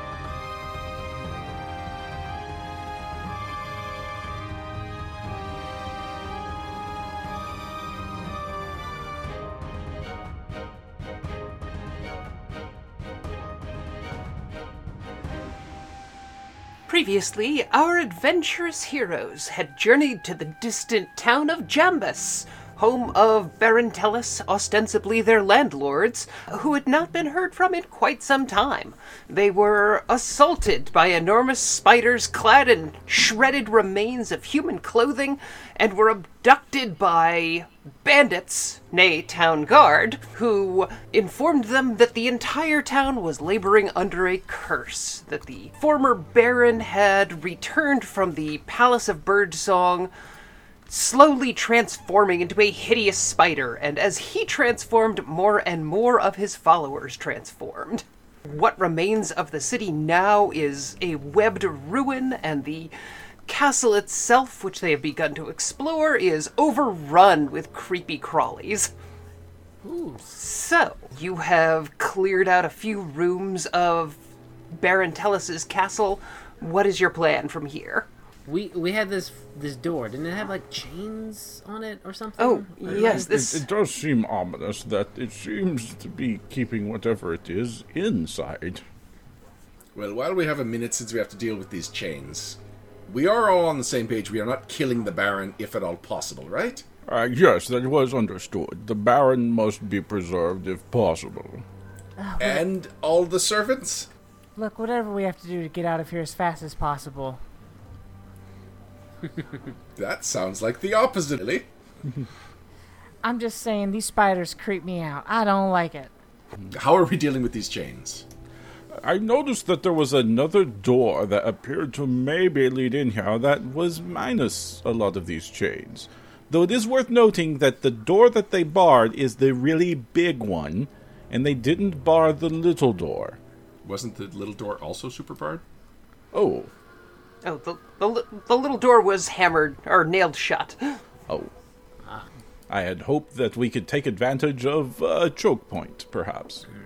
Previously, our adventurous heroes had journeyed to the distant town of Jambus, home of Varentellus, ostensibly their landlords, who had not been heard from in quite some time. They were assaulted by enormous spiders clad in shredded remains of human clothing and were abducted by bandits, nay, town guard, who informed them that the entire town was laboring under a curse, that the former baron had returned from the Palace of Birdsong, slowly transforming into a hideous spider, and as he transformed, more and more of his followers transformed. What remains of the city now is a webbed ruin, and the castle itself, which they have begun to explore, is overrun with creepy crawlies. So, you have cleared out a few rooms of Baron Tellus's castle. What is your plan from here? We we had this this door. Didn't it have like chains on it or something? Oh, Or- yes, It, this. it does seem ominous that it seems to be keeping whatever it is inside. Well, while we have a minute since we have to deal with these chains, we are all on the same page. We are not killing the Baron if at all possible, right? Uh, yes, that was understood. The Baron must be preserved if possible. And all the servants? Look, whatever we have to do to get out of here as fast as possible. That sounds like the opposite, Lily. I'm just saying, these spiders creep me out. I don't like it. How are we dealing with these chains? I noticed that there was another door that appeared to maybe lead in here that was minus a lot of these chains. Though it is worth noting that the door that they barred is the really big one, and they didn't bar the little door. Wasn't the little door also super barred? Oh, Oh, the, the, li- the little door was hammered or nailed shut. Oh. I had hoped that we could take advantage of a choke point, perhaps.